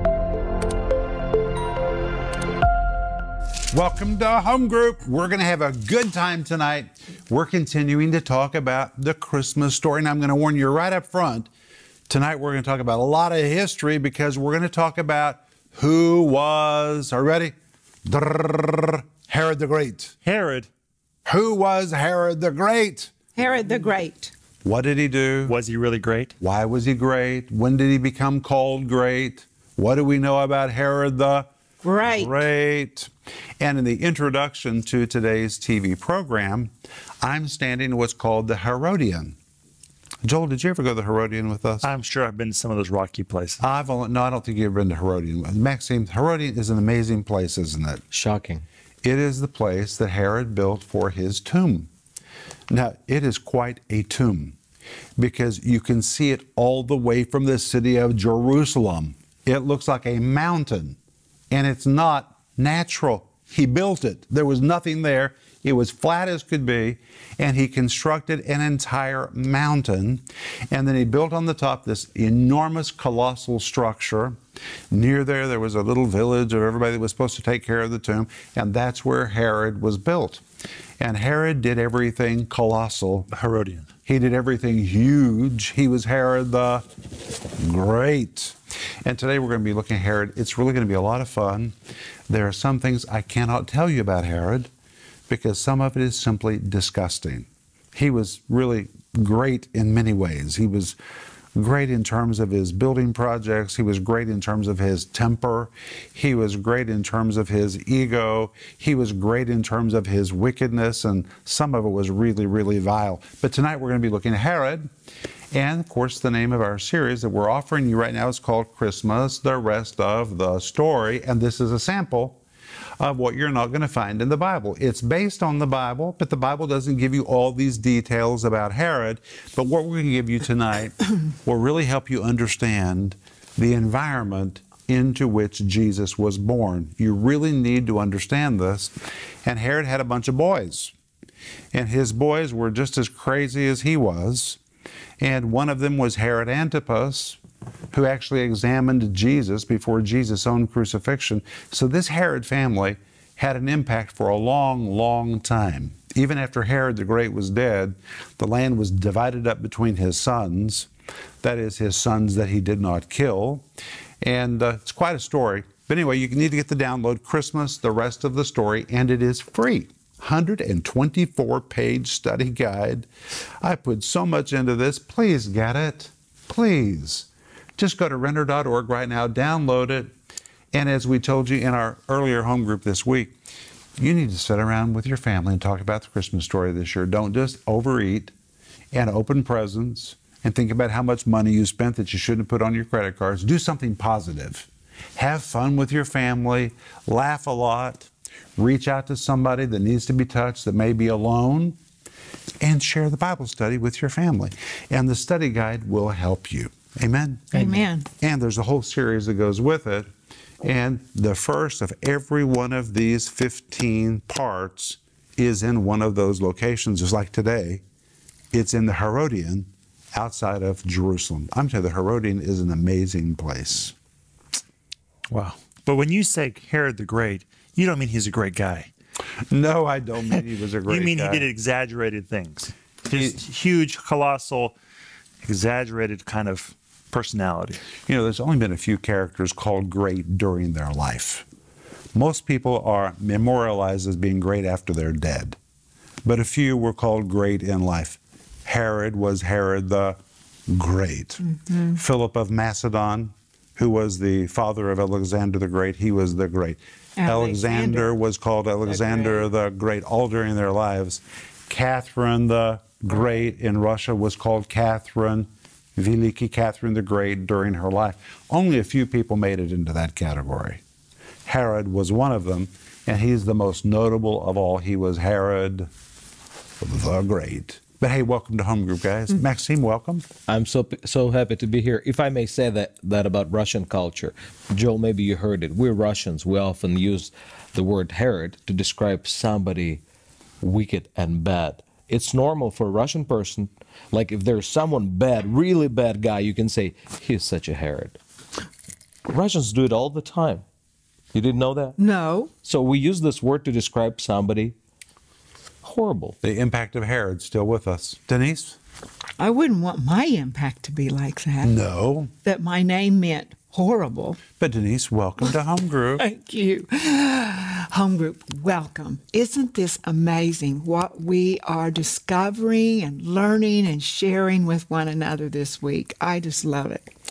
Welcome to Home Group. We're going to have a good time tonight. We're continuing to talk about the Christmas story, and I'm going to warn you right up front. Tonight, we're going to talk about a lot of history because we're going to talk about who was, are you ready? Herod the Great. Herod, Who was Herod the Great? Herod the Great. What did he do? was he really great? Why was he great? When did he become called great? What do we know about Herod the Great. Great? And in the introduction to today's TV program, I'm standing in what's called the Herodian. Joel, did you ever go to the Herodian with us? I'm sure I've been to some of those rocky places. I've only, no, I don't think you've ever been to Herodian. Maxime, Herodian is an amazing place, isn't it? Shocking. It is the place that Herod built for his tomb. Now, it is quite a tomb because you can see it all the way from the city of Jerusalem. It looks like a mountain and it's not natural. He built it, there was nothing there. It was flat as could be, and he constructed an entire mountain. And then he built on the top this enormous, colossal structure. Near there, there was a little village of everybody that was supposed to take care of the tomb, and that's where Herod was built. And Herod did everything colossal. Herodian. He did everything huge. He was Herod the Great. And today we're going to be looking at Herod. It's really going to be a lot of fun. There are some things I cannot tell you about Herod because some of it is simply disgusting. He was really great in many ways. He was great in terms of his building projects. He was great in terms of his temper. He was great in terms of his ego. He was great in terms of his wickedness, and some of it was really, really vile. But tonight we're going to be looking at Herod. And of course, the name of our series that we're offering you right now is called Christmas, the rest of the story. And this is a sample of what you're not going to find in the Bible. It's based on the Bible, but the Bible doesn't give you all these details about Herod. But what we're going to give you tonight will really help you understand the environment into which Jesus was born. You really need to understand this. And Herod had a bunch of boys, and his boys were just as crazy as he was. And one of them was Herod Antipas, who actually examined Jesus before Jesus' own crucifixion. So this Herod family had an impact for a long, long time. Even after Herod the Great was dead, the land was divided up between his sons, that is, his sons that he did not kill. And uh, it's quite a story. But anyway, you need to get the download Christmas, the rest of the story, and it is free. 124 page study guide. I put so much into this. Please get it. Please. Just go to renner.org right now, download it. And as we told you in our earlier home group this week, you need to sit around with your family and talk about the Christmas story this year. Don't just overeat and open presents and think about how much money you spent that you shouldn't put on your credit cards. Do something positive. Have fun with your family, laugh a lot, reach out to somebody that needs to be touched that may be alone, and share the Bible study with your family. And the study guide will help you. Amen. Amen. And there's a whole series that goes with it. And the first of every one of these 15 parts is in one of those locations, just like today. It's in the Herodian outside of Jerusalem. I'm telling you, the Herodian is an amazing place. Wow. But when you say Herod the Great, you don't mean he's a great guy. No, I don't mean he was a great guy. you mean guy. he did exaggerated things. Just huge, colossal, exaggerated kind of personality. You know, there's only been a few characters called great during their life. Most people are memorialized as being great after they're dead, but a few were called great in life. Herod was Herod the Great. Mm-hmm. Philip of Macedon, who was the father of Alexander the Great, he was the Great. Alexander, Alexander was called Alexander the Great all during their lives. Catherine the Great in Russia was called Catherine Veliki, Catherine the Great during her life. Only a few people made it into that category. Herod was one of them, and he's the most notable of all. He was Herod the Great. But hey, welcome to Home Group, guys. Mm-hmm. Maxime, welcome. I'm so so happy to be here. If I may say that that about Russian culture, Joel, maybe you heard it. We're Russians. We often use the word Herod to describe somebody wicked and bad. It's normal for a Russian person, like if there's someone bad, really bad guy, you can say, he's such a Herod. Russians do it all the time. You didn't know that? No. So we use this word to describe somebody horrible. The impact of Herod still with us. Denise? I wouldn't want my impact to be like that. No. That my name meant horrible. But Denise, welcome to Home Group. Thank you. Home group, welcome. Isn't this amazing what we are discovering and learning and sharing with one another this week? I just love it.